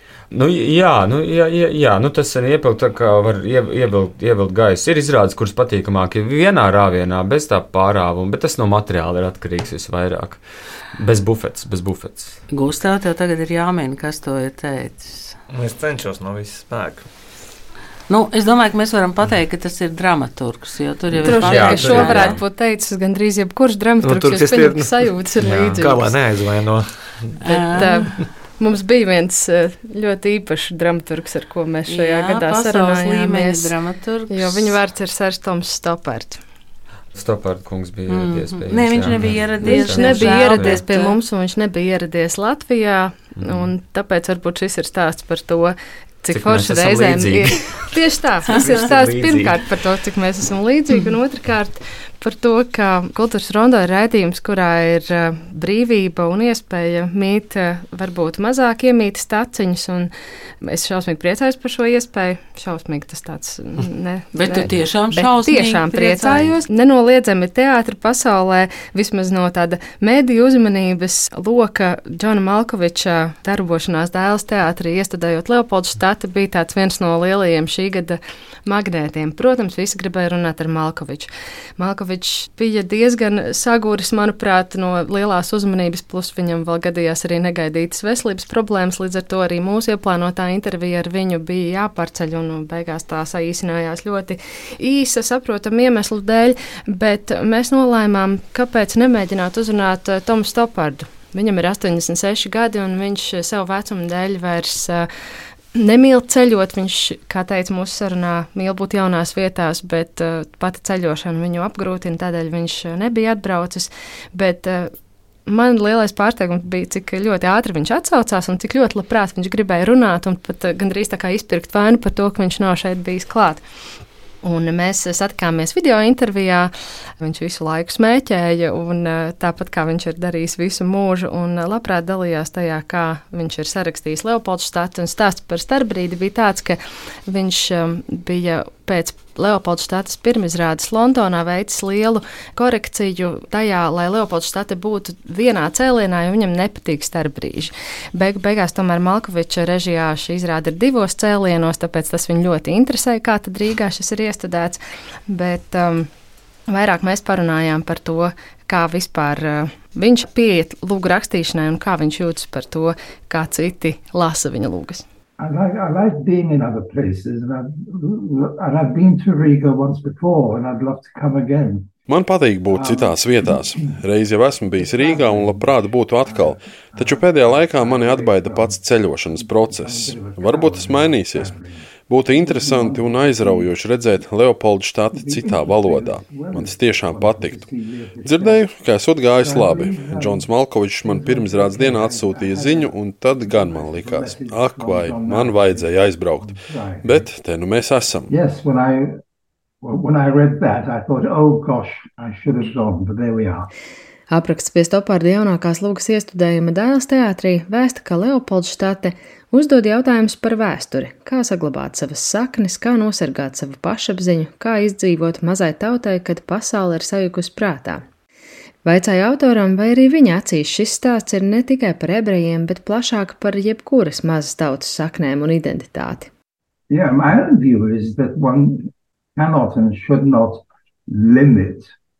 Nu, jā, nu, jā, jā, jā nu, tas ir ievilkt, tā kā var ievilkt, ievilkt gaisu. Ir izrādes, kuras patīkamāk ir vienā rāvienā, bez tā pārāvuma, bet tas no materiāla ir atkarīgs visvairāk. Bez bufetes, bez bufetes. Gustav, tev tagad ir jāmēģina, kas to ir teicis. Es cenšos no visas spēka. Nu, es domāju, ka mēs varam pateikt, ka tas ir dramaturgs. Tur jau Droši, ir pārāk šo varētu būt teicis gandrīz jebkurš dramaturgs, nu, jo ka sajūtas ir līdzīgas. Kā lai neaizvaino? Bet, uh, Mums bija viens ļoti īpašs dramaturgs, ar ko mēs šajā Jā, gadā sarunājāmies. Jo viņa vārds ir Sērs Toms Stoperts. Stopārds kungs bija ieradies pie mums. Viņš nebija ieradies. Viņš nebija ieradies pie mums, un viņš nebija ieradies Latvijā. Mm. Un tāpēc varbūt šis ir stāsts par to, cik, Cik forši reizēm līdzīgi. ir. Tieši tā, tas ir stāsts pirmkārt par to, cik mēs esam līdzīgi, un otrkārt par to, ka kultūras rondo ir raidījums, kurā ir uh, brīvība un iespēja mīt uh, varbūt mazāk iemītas taciņas, un es šausmīgi priecājos par šo iespēju. Šausmīgi tas tāds ne. Bet tu ne- tiešām bet šausmīgi tiešām priecājies? priecājos. Nenoliedzami teātra pasaulē, vismaz no tāda mediju uzmanības loka, Džona Malkoviča darbošanās dēls teātrī, iestudējot Leopoldu štatu, bija tāds viens no lielajiem šī gada magnētiem. Protams, visi gribēja runāt ar Malkoviču. Malkovičs bija diezgan saguris, manuprāt, no lielās uzmanības, plus viņam vēl gadījās arī negaidītas veselības problēmas, līdz ar to arī mūsu ieplānotā intervija ar viņu bija jāpārceļ, un beigās tā saīsinājās ļoti īsa, saprotama iemeslu dēļ, bet mēs nolēmām, kāpēc nemēģināt uzrunāt eh, Tomu Stopardu. Viņam ir 86 gadi, un viņš eh, savu vecumu dēļ vairs uh, nemīl ceļot. Viņš, kā teica mūsu sarunā, mīl būt jaunās vietās, bet uh, pati ceļošana viņu apgrūtina, tādēļ viņš nebija atbraucis. Bet, uh, Man lielais pārsteigums bija, cik ļoti ātri viņš atsaucās un cik ļoti labprāt viņš gribēja runāt, un pat uh, gandrīz tā kā izpirkt vainu par to, ka viņš nav šeit bijis klāt. Un mēs satikāmies video intervijā. Viņš visu laiku smēķēja, un eh, tāpat kā viņš ir darījis visu mūžu, un labprāt dalījās tajā, kā viņš ir sarakstījis Leopoldu. Un stāsts par starpbrīdi bija tāds, ka viņš um, bija pēc Leopoldu štatas pirmizrādes Londonā veicis lielu korekciju tajā, lai Leopoldu štata būtu vienā cēlienā, jo viņam nepatīk starpbrīži. Beig, beigās tomēr Malkoviča režijā šī izrāde ir divos cēlienos, tāpēc tas viņu ļoti interesē, kā tad Rīgā šis ir iestudēts. Bet, um, Vairāk mēs parunājām par to, kā vispār uh, viņš pieiet lūgu rakstīšanai un kā viņš jūtas par to, kā citi lasa viņa lūgas. I like, I like being in other places, and I've, and I've been to Riga once before, and I'd love to come again. Man patīk būt citās vietās. Reiz jau esmu bijis Rīgā un labprāt būtu atkal, taču pēdējā laikā mani atbaida pats ceļošanas process. Varbūt tas mainīsies. Būtu interesanti un aizraujoši redzēt Leopoldu štati citā valodā. Man tas tiešām patiktu. Dzirdēju, ka esot gājis labi. Džons Malkovičs man pirmizrādes dienā atsūtīja ziņu, un tad gan man likās, ak, vai man vajadzēja aizbraukt. Bet te nu mēs esam. Oh. Apraksts pie Stopārda jaunākās lūgas iestudējuma dēls teātrī vēsta, ka Leopolds štate uzdod jautājumus par vēsturi, kā saglabāt savas saknes, kā nosargāt savu pašapziņu, kā izdzīvot mazai tautai, kad pasaule ir sajukusi prātā. Vaicāja autoram, vai arī viņa acīs šis stāsts ir ne tikai par ebrejiem, bet plašāk par jebkuras mazas tautas saknēm un identitāti. Yeah, my own view is that one cannot and should not limit